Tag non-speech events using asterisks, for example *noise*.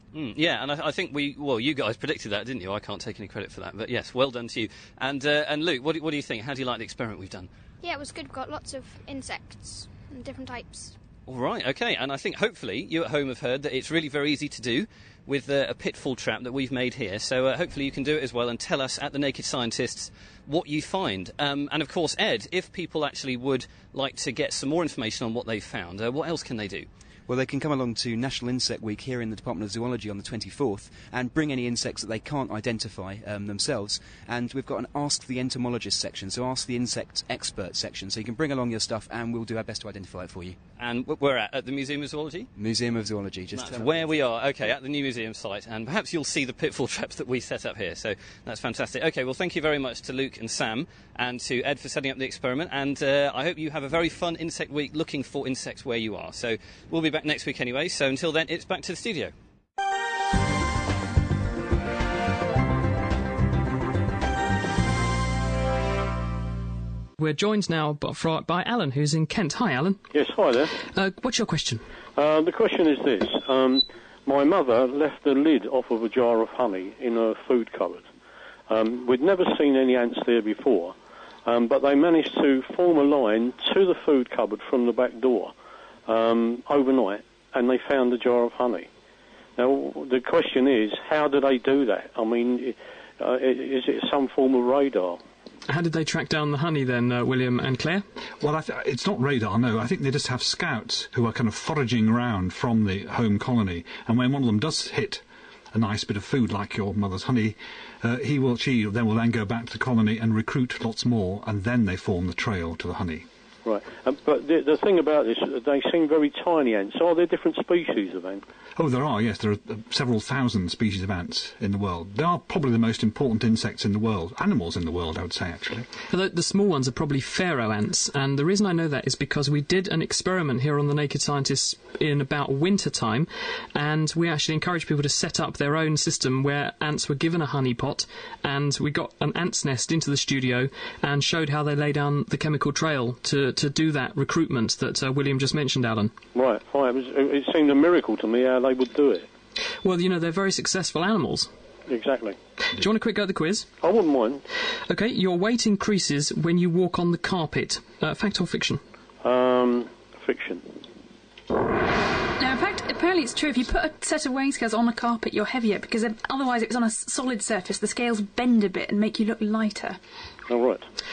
Mm, yeah, and I, I think we, well, you guys predicted that, didn't you? I can't take any credit for that, but yes, well done to you. And, uh, and Luke, what do, what do you think? How do you like the experiment we've done? Yeah, it was good. We've got lots of insects and different types. All right, okay, and I think hopefully you at home have heard that it's really very easy to do with uh, a pitfall trap that we've made here. So uh, hopefully you can do it as well and tell us at the Naked Scientists what you find. Um, and of course, Ed, if people actually would like to get some more information on what they've found, uh, what else can they do? Well, they can come along to National Insect Week here in the Department of Zoology on the 24th and bring any insects that they can't identify um, themselves. And we've got an Ask the Entomologist section, so Ask the Insect Expert section. So you can bring along your stuff and we'll do our best to identify it for you. And we're at, at the Museum of Zoology? Museum of Zoology, just That's where we are, okay, at the new museum site, and perhaps you'll see the pitfall *laughs* traps that we set up here. So that's fantastic. Okay, well, thank you very much to Luke and Sam and to Ed for setting up the experiment. And uh, I hope you have a very fun insect week looking for insects where you are. So we'll be back next week anyway. So until then, it's back to the studio. We're joined now by, by Alan, who's in Kent. Hi, Alan. Yes, hi there. Uh, what's your question? Uh, the question is this. Um, my mother left the lid off of a jar of honey in her food cupboard. Um, we'd never seen any ants there before, um, but they managed to form a line to the food cupboard from the back door um, overnight, and they found the jar of honey. Now, the question is, how do they do that? I mean, uh, is it some form of radar? How did they track down the honey then, uh, William and Claire? Well, I th- it's not radar, no. I think they just have scouts who are kind of foraging around from the home colony, and when one of them does hit a nice bit of food like your mother's honey, uh, he will, she then will then go back to the colony and recruit lots more, and then they form the trail to the honey. Right. Um, but the, the thing about this, they seem very tiny ants. Are there different species of ants? Oh, there are, yes. There are uh, several thousand species of ants in the world. They are probably the most important insects in the world, animals in the world, I would say, actually. The, the small ones are probably pharaoh ants, and the reason I know that is because we did an experiment here on the Naked Scientists in about winter time, and we actually encouraged people to set up their own system where ants were given a honey pot, and we got an ant's nest into the studio and showed how they lay down the chemical trail to, to do that recruitment that uh, William just mentioned, Alan. Right, fine. It, was, it seemed a miracle to me how they would do it. Well, you know, they're very successful animals. Exactly. Do you want a quick go at the quiz? I wouldn't mind. Okay, your weight increases when you walk on the carpet. Uh, fact or fiction? Um, fiction. Now, apparently it's true. If you put a set of weighing scales on a carpet, you're heavier because if- otherwise, if it's on a solid surface, the scales bend a bit and make you look lighter. All right.